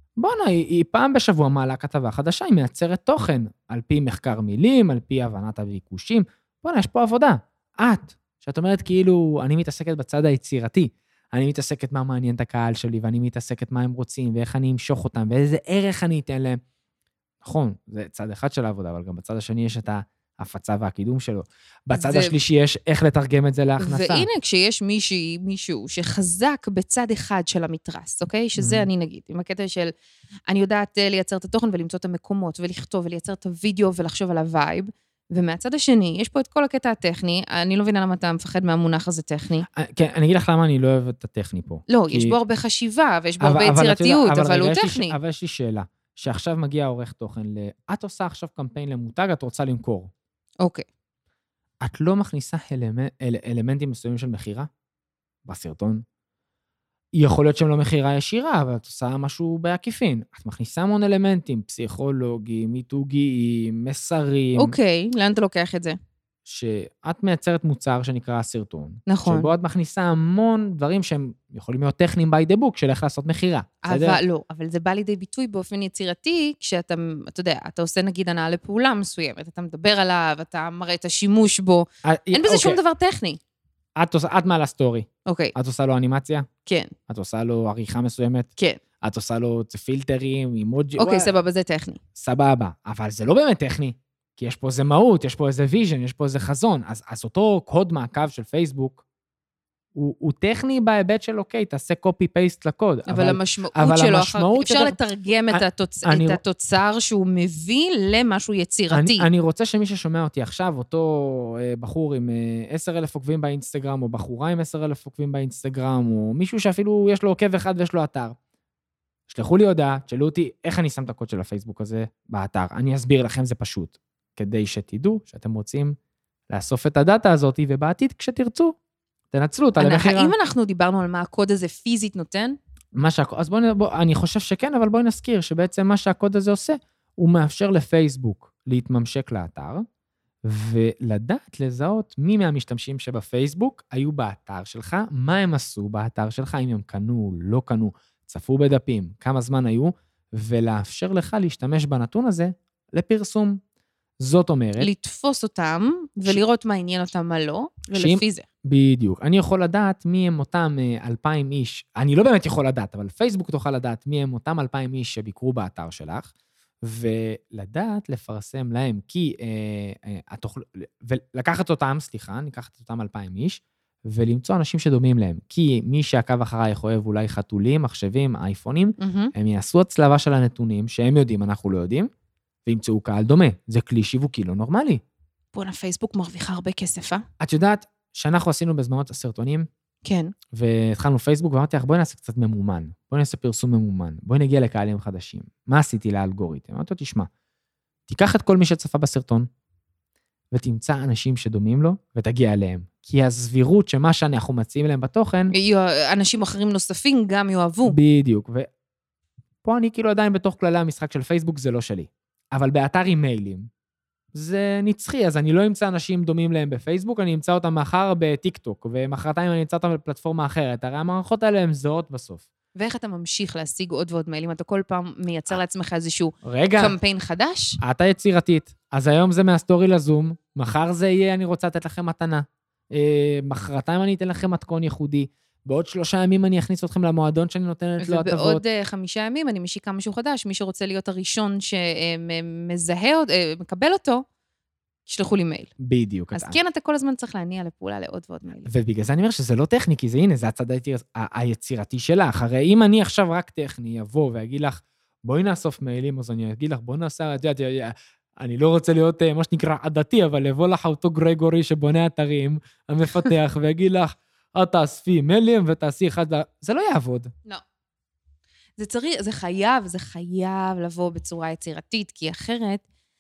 בואנה, היא, היא פעם בשבוע מעלה כתבה חדשה, היא מייצרת תוכן, על פי מחקר מילים, על פי הבנת הביקושים. בואנה, יש פה עבודה. את, שאת אומרת כאילו, אני מתעסקת בצד היצירתי, אני מתעסקת מה מעניין את הקהל שלי, ואני מתעסקת מה הם רוצים, ואיך אני אמשוך אותם, ואיזה ערך אני אתן להם. נכון, זה צד אחד של העבודה, אבל גם בצד השני יש את ההפצה והקידום שלו. בצד זה- השלישי יש איך לתרגם את זה להכנסה. והנה, כשיש מישהי, מישהו, שחזק בצד אחד של המתרס, אוקיי? שזה Mhm. אני נגיד, עם הקטע של אני יודעת אה, לייצר את התוכן ולמצוא את המקומות, ולכתוב, ולייצר את הוידאו, ולחשוב על הווייב. ומהצד השני, יש פה את כל הקטע הטכני, אני לא מבינה למה אתה מפחד מהמונח הזה טכני. אה, כן, אני אגיד לך למה אני לא אוהב את הטכני פה. לא, כי- יש בו הרבה חשיבה, ויש בו אבל- הרבה אבל את יודעת- יצירתיות, אבל רגע, הוא יש לי ש- טכני. אבל יש לי שאלה, שעכשיו מגיע עורך תוכן ל... את עושה עכשיו קמפיין למותג, את רוצה למכור. אוקיי. את לא מכניסה אלמנ- אל- אלמנטים מסוימים של מכירה בסרטון? יכול להיות שהם לא מכירה ישירה, אבל את עושה משהו בעקיפין. את מכניסה המון אלמנטים, פסיכולוגיים, מיתוגיים, מסרים, אוקיי, לאן אתה לוקח את זה? שאת מייצרת מוצר שנקרא סרטון. נכון. שבו את מכניסה המון דברים שהם יכולים להיות טכניים by the book של איך לעשות מכירה. בסדר? אבל לא, אבל זה בא לידי ביטוי באופן יצירתי, כשאתה, אתה יודע, אתה עושה נגיד הנעה לפעולה מסוימת, אתה מדבר עליו, אתה מראה את השימוש בו, אה, אין בזה שום אוקיי, דבר טכני. את, עושה, את מעלה סטורי, אוקיי, את עושה לו אנימציה? כן, את עושה לו עריכה מסוימת? כן. את... את עושה לו פילטרים, אימוג'י? אוקיי, וואי, סבבה, זה טכני. סבבה. אבל זה לא באמת טכני, כי יש פה איזה מהות, יש פה איזה ויז'ן, יש פה איזה חזון. אז, אז אותו קוד מעקב של פייסבוק, הוא, הוא טכני בהיבט של, אוקיי, תעשה copy-paste לקוד. אבל, המשמעות אבל שלו, המשמעות אחר... אפשר יותר- לתרגם את, אני- התוצ... אני- את התוצר שהוא מביא למשהו יצירתי. אני, אני רוצה שמי ששומע אותי עכשיו, אותו אה, בחור עם אה, 10,000 עוקבים באינסטגרם, או בחורה עם 10,000 עוקבים באינסטגרם, או מישהו שאפילו יש לו עוקב אחד ויש לו אתר, שלחו לי הודעה, תשאלו אותי איך אני שם את הקוד של הפייסבוק הזה באתר. אני אסביר לכם, זה פשוט. כדי שתדעו שאתם רוצים לאסוף את הדאטה הזאת, ובעתיד, כשתרצו, תנצלו אותה אנחנו- למכירה. האם אנחנו דיברנו על מה הקוד הזה פיזית נותן? מה שה... אז בואו, נ- בוא, אני חושב שכן, אבל בואי נזכיר שבעצם מה שהקוד הזה עושה, הוא מאפשר לפייסבוק להתממשק לאתר, ולדעת לזהות מי מהמשתמשים שבפייסבוק היו באתר שלך, מה הם עשו באתר שלך, אם הם קנו, לא קנו, צפו בדפים, כמה זמן היו, ולאפשר לך להשתמש בנתון הזה לפרסום. זאת אומרת, לתפוס אותם ולראות מה עניין אותם, מה לא, שאם- ולפי זה. בדיוק. אני יכול לדעת מי הם אותם אה, 2,000 איש, אני לא באמת יכול לדעת, אבל פייסבוק תוכל לדעת מי הם אותם 2,000 איש שביקרו באתר שלך, ולדעת לפרסם להם, כי אה, אה, התוכל... ולקחת אותם, סליחה, ניקח את אותם 2,000 איש, ולמצוא אנשים שדומים להם. כי מי שעקב אחרייך אוהב אולי חתולים, מחשבים, אייפונים, מהמם. הם יעשו הצלבה של הנתונים שהם יודעים, אנחנו לא יודעים, וימצאו קהל דומה. זה כלי שיווקי לא נורמלי. בואנה, פייסבוק מרוויחה הרבה כסף, אה? את יודעת, שאנחנו עשינו בזמנו את הסרטונים, כן. והתחלנו פייסבוק, ואמרתי לך, בואי נעשה קצת ממומן, בואי נעשה פרסום ממומן, בואי נגיע לקהלים חדשים. מה עשיתי לאלגוריתם? אמרתי לו, תשמע, תיקח את כל מי שצפה בסרטון, ותמצא אנשים שדומים לו, ותגיע אליהם. כי הסבירות שמה שאנחנו מציעים להם בתוכן, יהיו- אנשים אחרים נוספים גם יאהבו. בדיוק. ופה אני כאילו עדיין בתוך כללי המשחק של פייסבוק, זה לא שלי. אבל באתר אימיילים, זה נצחי, אז אני לא אמצא אנשים דומים להם בפייסבוק, אני אמצא אותם מחר בטיקטוק, ומחרתיים אני אמצא אותם בפלטפורמה אחרת. הרי המערכות האלה הן זהות בסוף. ואיך אתה ממשיך להשיג עוד ועוד מיילים? אתה כל פעם מייצר לעצמך איזשהו רגע, קמפיין חדש? את היצירתית. אז היום זה מהסטורי לזום, מחר זה יהיה, אני רוצה לתת לכם מתנה. אה, מחרתיים אני אתן לכם מתכון ייחודי. בעוד שלושה ימים אני אכניס אתכם למועדון שאני נותנת לו הטבות. ובעוד אה, חמישה ימים אני משיקה משהו חדש. מי שרוצה להיות הראשון שמזהה, אות- אה, מקבל אותו, תשלחו לי מייל. בדיוק. אז את- כן, אתה כל הזמן צריך להניע לפעולה לעוד ועוד מיילים. ובגלל זה אני אומר שזה לא טכני, כי זה הנה, זה הצד היציר, ה- היצירתי שלך. הרי אם אני עכשיו רק טכני אבוא ואגיד לך, בואי נאסוף מיילים, אז אני אגיד לך, בואי נעשה, את יודעת, אני לא רוצה להיות, אה, מה שנקרא, עדתי, אבל יבוא לך אותו גרגורי שבונה אתרים, המפתח, ויגיד לך, את תאספי מיילים ותעשי אחד, ל-" זה לא יעבוד. זה צריך, זה חייב, זה חייב לבוא בצורה יצירתית, כי אחרת,